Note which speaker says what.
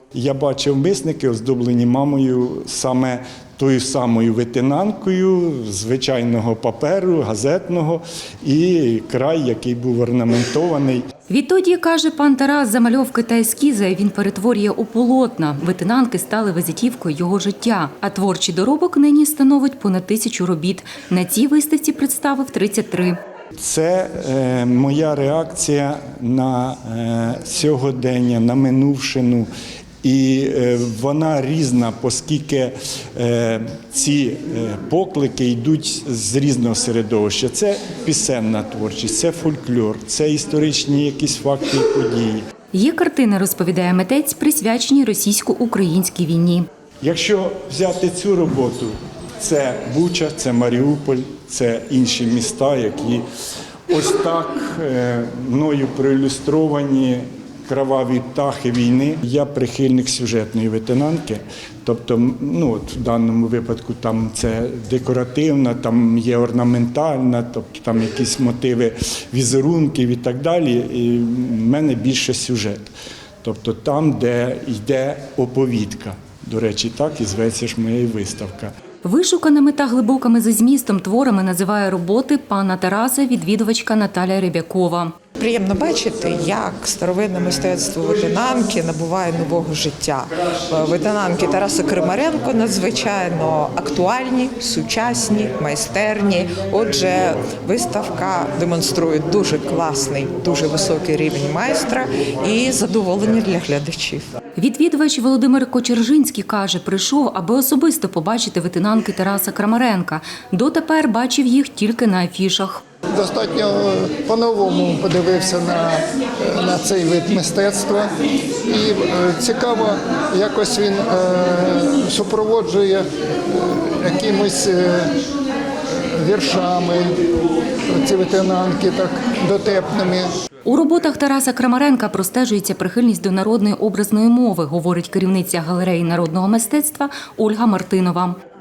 Speaker 1: Я бачив мисники, оздоблені мамою саме тою самою витинанкою звичайного паперу, газетного, і край, який був орнаментований.
Speaker 2: Відтоді, каже пан Тарас, замальовки та ескізи він перетворює у полотна. Витинанки стали визитівкою його життя. А творчий доробок нині становить понад тисячу робіт. На цій виставці представив 33.
Speaker 1: Це е, моя реакція на е, сьогодення, на минувшину. І е, вона різна, оскільки е, ці е, поклики йдуть з різного середовища. Це пісенна творчість, це фольклор, це історичні якісь факти і події.
Speaker 2: Є картини, розповідає митець, присвячені російсько-українській війні.
Speaker 1: Якщо взяти цю роботу, це Буча, це Маріуполь, це інші міста, які ось так мною проілюстровані кроваві птахи війни. Я прихильник сюжетної ветенанки. Тобто, ну от в даному випадку там це декоративна, там є орнаментальна, тобто там якісь мотиви візерунків і так далі. І в мене більше сюжет. Тобто там, де йде оповідка. До речі, так і зветься ж моя виставка.
Speaker 2: Вишуканими та глибокими за змістом творами називає роботи пана Тараса відвідувачка Наталя Рябякова.
Speaker 3: Приємно бачити, як старовинне мистецтво ветенанки набуває нового життя. Ветенанки Тараса Кримаренко надзвичайно актуальні, сучасні, майстерні. Отже, виставка демонструє дуже класний, дуже високий рівень майстра і задоволення для глядачів.
Speaker 2: Відвідувач Володимир Кочержинський каже, прийшов, аби особисто побачити ветенанки Тараса Крамаренка. Дотепер бачив їх тільки на афішах.
Speaker 4: Достатньо по-новому подивився на, на цей вид мистецтва. І е, цікаво, якось він е, супроводжує е, якимось е, віршами ці ветенанки так дотепними.
Speaker 2: У роботах Тараса Крамаренка простежується прихильність до народної образної мови, говорить керівниця галереї народного мистецтва Ольга Мартинова.